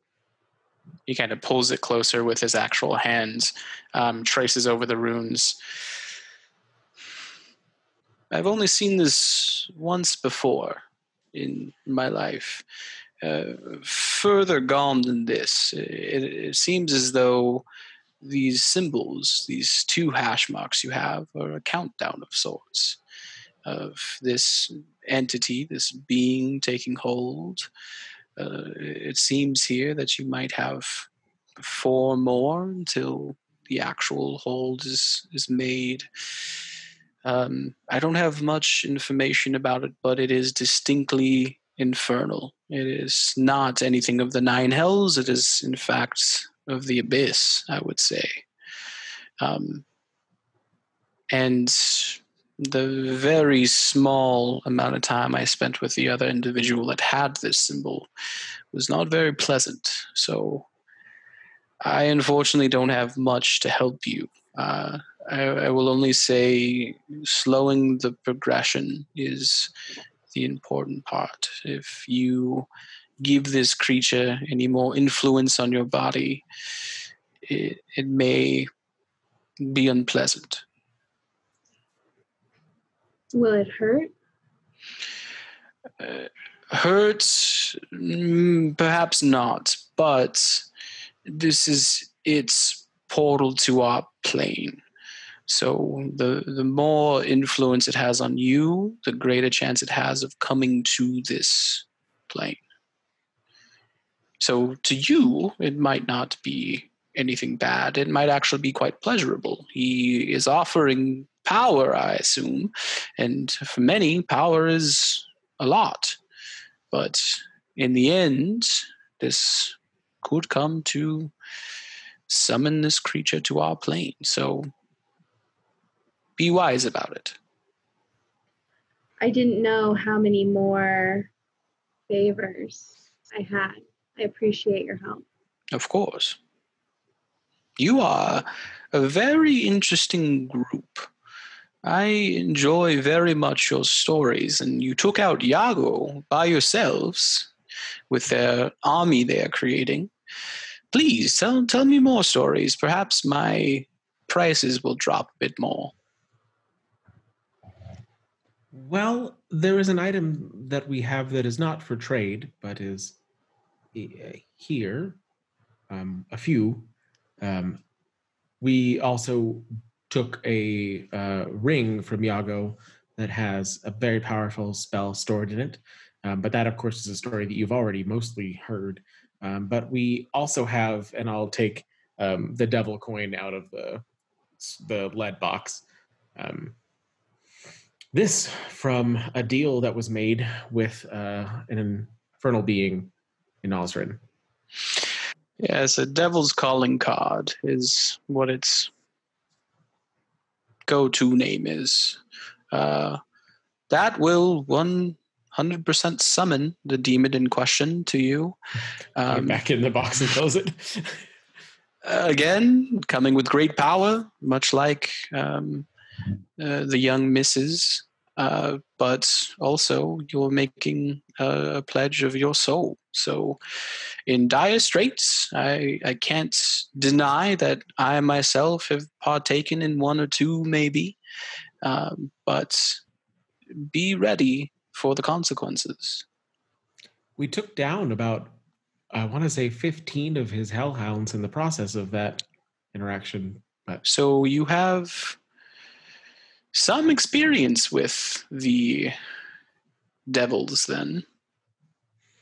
He kind of pulls it closer with his actual hands, um, traces over the runes. I've only seen this once before in my life. Uh, further gone than this, it, it seems as though these symbols, these two hash marks you have, are a countdown of sorts of this entity, this being taking hold. Uh, it seems here that you might have four more until the actual hold is is made. Um, I don't have much information about it, but it is distinctly infernal. It is not anything of the nine hells. It is, in fact, of the abyss. I would say, um, and the very small amount of time I spent with the other individual that had this symbol was not very pleasant. So I unfortunately don't have much to help you. Uh, I, I will only say slowing the progression is the important part. If you give this creature any more influence on your body, it, it may be unpleasant. Will it hurt? uh, hurt mm, perhaps not but this is its portal to our plane so the the more influence it has on you the greater chance it has of coming to this plane so to you it might not be anything bad it might actually be quite pleasurable he is offering power i assume and for many power is a lot. But in the end, this could come to summon this creature to our plane. So be wise about it. I didn't know how many more favors I had. I appreciate your help. Of course. You are a very interesting group. I enjoy very much your stories, and you took out Yago by yourselves with their army they are creating. Please tell tell me more stories. Perhaps my prices will drop a bit more. Well, there is an item that we have that is not for trade, but is uh, here. Um, a few. Um, we also took a uh, ring from Yago that has a very powerful spell stored in it. Um, but that, of course, is a story that you've already mostly heard. Um, but we also have, and I'll take um, the devil coin out of the the lead box. This from a deal that was made with uh, an infernal being in Osrin. Yes, a devil's calling card is what its go-to name is. Uh, that will one hundred percent summon the demon in question to you. Um, back in the box and close it. again, coming with great power, much like um, uh, the young misses. Uh, but also, you're making a, a pledge of your soul. So, in dire straits, I, I can't deny that I myself have partaken in one or two, maybe. um, but be ready for the consequences. We took down about, I want to say, 15 of his hellhounds in the process of that interaction. But So you have some experience with the devils, then.